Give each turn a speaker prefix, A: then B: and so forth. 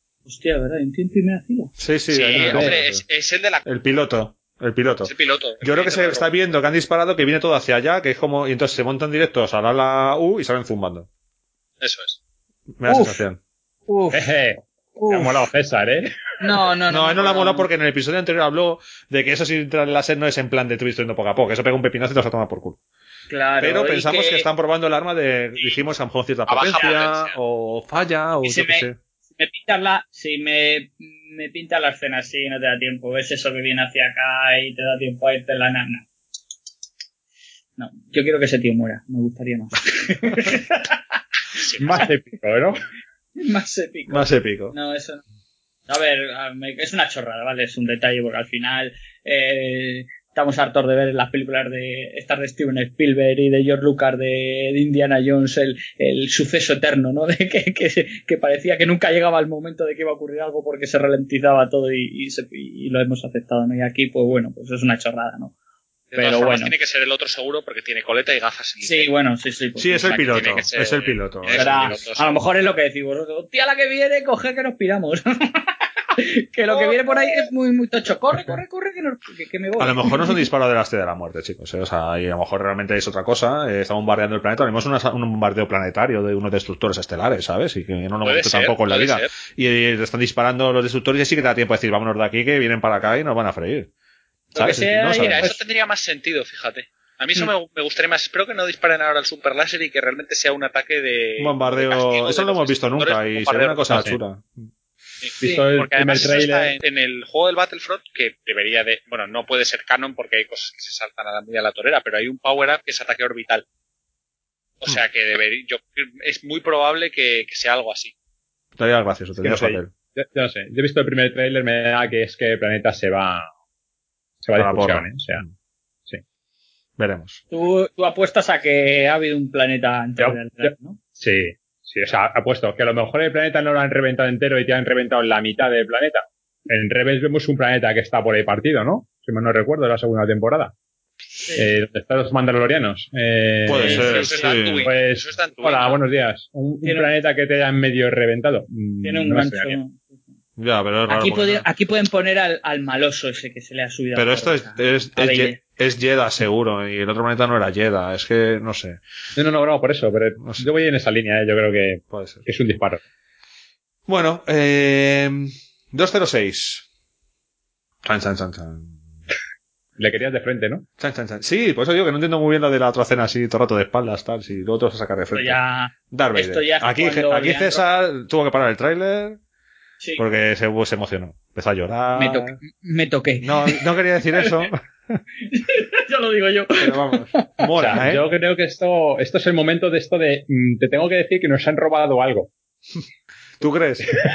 A: Hostia, ¿verdad? ¿En primera fila?
B: Sí, sí.
C: Sí, hombre, es, es el de la.
B: El piloto. El piloto.
C: Es el piloto.
B: Yo creo que se está viendo que han disparado, que viene todo hacia allá, que es como. Y entonces se montan directos a la, la U y salen zumbando.
C: Eso es.
B: Me da
A: Uf.
B: sensación.
A: Uf,
D: Jeje, me ha molado César, ¿eh?
A: No, no, no.
B: No, él no la mola porque en el episodio anterior habló de que eso sin entrar en láser no es en plan de tú yendo poco a poco, eso pega un pepinazo y te vas a tomar por culo.
A: Claro,
B: Pero pensamos que... están probando el arma de, dijimos, a lo mejor cierta potencia,
C: potencia.
B: o falla, o
A: Y
B: yo
A: se
B: qué
A: me-
B: sé.
A: Me pintas la, si me, me pintas la escena así, no te da tiempo. Ves eso que viene hacia acá y te da tiempo a irte en la nana. No, yo quiero que ese tío muera. Me gustaría más.
D: Más épico, ¿no?
A: más épico.
B: Más épico.
A: No, eso no. A ver, es una chorrada, ¿vale? Es un detalle porque al final eh, estamos hartos de ver las películas de estas de Steven Spielberg y de George Lucas de, de Indiana Jones el, el suceso eterno, ¿no? De que, que, que parecía que nunca llegaba el momento de que iba a ocurrir algo porque se ralentizaba todo y, y, se- y lo hemos aceptado, ¿no? Y aquí, pues bueno, pues es una chorrada, ¿no?
C: De todas
A: Pero
C: formas,
A: bueno.
C: tiene que ser el otro seguro porque tiene coleta y gafas. En el
A: Sí,
C: pelo.
A: bueno, sí, sí. pues
B: Sí, es el piloto,
C: ser-
B: es el piloto.
C: es el
A: Verá,
C: piloto, sí.
A: a lo mejor es lo que decimos. Hostia, la que viene, coge que nos piramos. que lo que viene por ahí es muy, muy tocho. Corre, corre, corre, que, no- que- que me voy.
B: A lo mejor no es un disparo de la estrella de la muerte, chicos. ¿eh? O sea, y a lo mejor realmente es otra cosa. Eh, está bombardeando el planeta. Una- un bombardeo planetario de unos destructores estelares, ¿sabes? Y que no lo
C: Puede
B: hemos visto
C: ser,
B: tampoco en la vida.
C: ser.
B: Y, están disparando los destructores y así que te da tiempo a decir, vámonos de aquí, que vienen para acá y nos van a freír. ¿Sabes?
A: sea,
B: No
A: mira,
B: sabes.
C: Mira, eso tendría más sentido, fíjate. A mí eso
A: Mm.
C: me, me gustaría más. Espero que no disparen ahora el super láser y que realmente sea un ataque de.
B: Un bombardeo.
C: de
B: eso
C: de
B: no lo hemos visto nunca
C: un
B: y sería una cosa
D: sí.
B: chula.
C: Sí,
D: Visto el
C: porque además eso está en, en el juego del Battlefront que debería de. Bueno, no puede ser canon porque hay cosas que se saltan a la muy a la torera, pero hay un power-up que es ataque orbital. O
D: Hmm.
C: sea que debería. Yo, es muy probable que, que sea algo así.
B: Estaría gracioso,
D: que
B: tendría
D: no
B: su
D: sé.
B: papel.
D: Yo, yo no sé. Yo he visto el primer tráiler, me da que es que el planeta se va. Se va
B: A
D: discusión. ¿eh? O sea.
B: Veremos.
A: Tú, tú apuestas a que ha habido un planeta
D: yo-
A: ¿no?
D: Sí, sí, o sea, apuesto que a lo mejor el planeta no lo han reventado entero y te han reventado la mitad del planeta. En Rebels vemos un planeta que está por ahí partido, ¿no? Si mal no recuerdo, la segunda temporada. Eh, donde están los mandalorianos. Eh,
B: Puede
C: Sí,
B: ser,
C: eso
B: sí.
D: Pues,
C: eso
D: hola,
C: ¿no?
D: buenos días. Un, planeta que te hayan medio reventado. Mm,
A: Tiene un
D: no me
A: gancho.
D: Extrañaría.
B: Ya, pero es raro.
A: Aquí, pueden poner al, al maloso ese que se le ha subido.
B: Pero esto es, es,
A: A
B: es,
A: Vader.
B: Ye- es Jedha seguro y el otro planeta no era Jedha. Es que no sé.
D: No, no, no, no, por eso, pero
B: No sé.
D: yo voy en esa línea, ¿eh? yo creo que
B: Puede ser.
D: es un disparo.
B: Bueno, eh, 206. Chan, chan, chan, chan.
D: Le querías de frente, ¿no?
B: Chan, chan, chan. Sí, por eso digo que no entiendo muy bien lo de la otra cena así todo el rato de espaldas, tal, si luego te vas a sacar de
A: Esto
B: frente.
A: ya.
B: Darth Vader.
A: esto ya
B: aquí, aquí César tuvo que parar el tráiler
A: Sí,
B: porque se, se emocionó. Empezó a llorar.
A: me, toqué, me toqué.
B: No, no quería decir eso,
A: ya lo digo yo.
B: pero vamos.
D: O
B: Mola,
D: sea,
B: ¿eh?
D: Yo creo que esto, esto es el momento de esto de, mm, te tengo que decir que nos han robado algo.
B: ¿Tú crees?